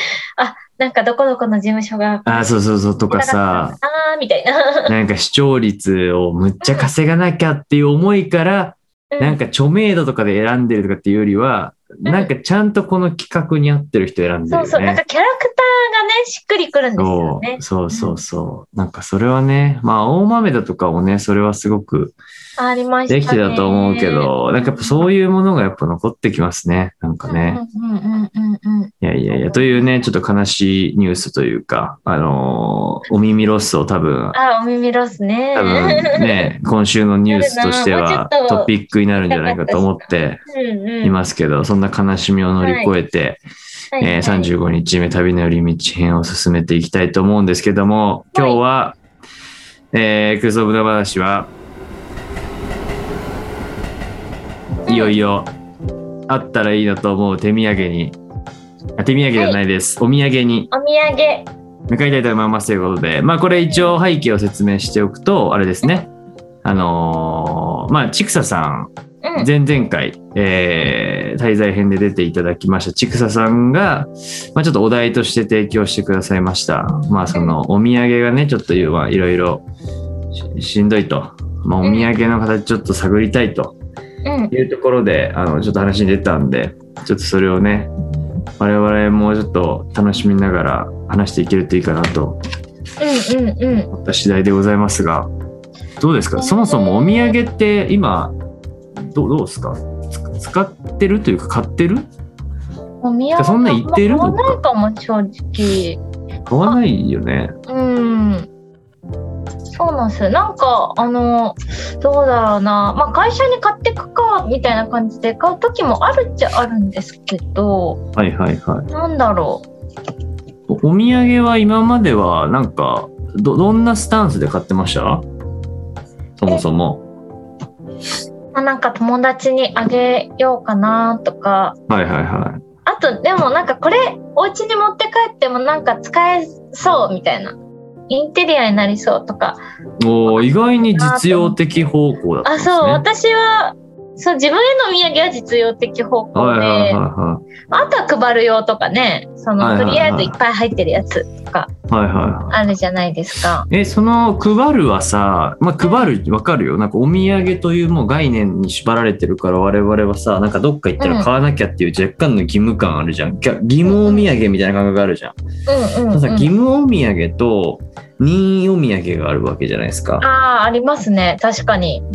あ、なんかどこどこの事務所が、あーそうそうそう、とかさ、あーみたいな。 なんか視聴率をむっちゃ稼がなきゃっていう思いから、なんか著名度とかで選んでるとかっていうよりは、なんかちゃんとこの企画に合ってる人選んでそるうそよう、なんかね。キャラクターがね、しっくりくるんですよね。そうそうそう。なんかそれはね、まあ大豆だとかもね、それはすごくありましたね。できてたと思うけど、なんかやっぱそういうものがやっぱ残ってきますね。なんかね。うんうんうんうんうん。いやいやいや、というね、ちょっと悲しいニュースというか、あのーお耳ロスを多 分、あ、お耳ロスね。多分ね、今週のニュースとしてはなるなもうちょっとトピックになるんじゃないかと思ってうんうん。いますけど、そんな悲しみを乗り越えて、はいはいえー35日目旅の寄り道編を進めていきたいと思うんですけども、今日は、えー、空想無駄話は、いよいよ、あったらいいなと思う手土産に、あ手土産じゃないです、お土産にお土産。向かいたいと思いますということで、まあこれ一応背景を説明しておくと、あれですね、あのーまあ、ちくささんうん。前々回、えー滞在編で出ていただきました千草さんが、まあ、ちょっとお題として提供してくださいましたまあそのお土産がねちょっとまあいろいろししんどいと、まあ、おうん土産の形ちょっと探りたいとうん。いうところであのちょっと話に出たんでちょっとそれをね我々もちょっと楽しみながら話していけるといいかなとうんうんうん。思った次第でございますがどうですかそもそもお土産って今どどうですかつ使ってるというか買ってるお土産そんな言ってるまあ買わないかも正直買わないよねうんそうなんですよなんかあのどうだろうなまあ会社に買ってくかみたいな感じで買う時もあるっちゃあるんですけどはいはいはいなんだろうおお土産は今まではなんかどどんなスタンスで買ってましたそもそもまあなんか友達にあげようかなとかはいはいはいあとでもなんかこれお家に持って帰ってもなんか使えそうみたいなインテリアになりそうとかおー意外に実用的方向だったんあですねそう私はそう、自分へのお土産は実用的方向で、はいはいはあとは配る用とかね、その、はいはいはいとりあえずいっぱい入ってるやつとかいはい。はいはいはいあるじゃないですか。え、その配るはさ、まあ、配るわかるよ。なんかお土産というもう概念に縛られてるから我々はさ、なんかどっか行ったら買わなきゃっていう若干の義務感あるじゃん。ぎゃ義務お土産みたいな感覚があるじゃん。うんうん、ただう義ん。務お土産と任意お土産があるわけじゃないですか。ああー、ありますね。確かに。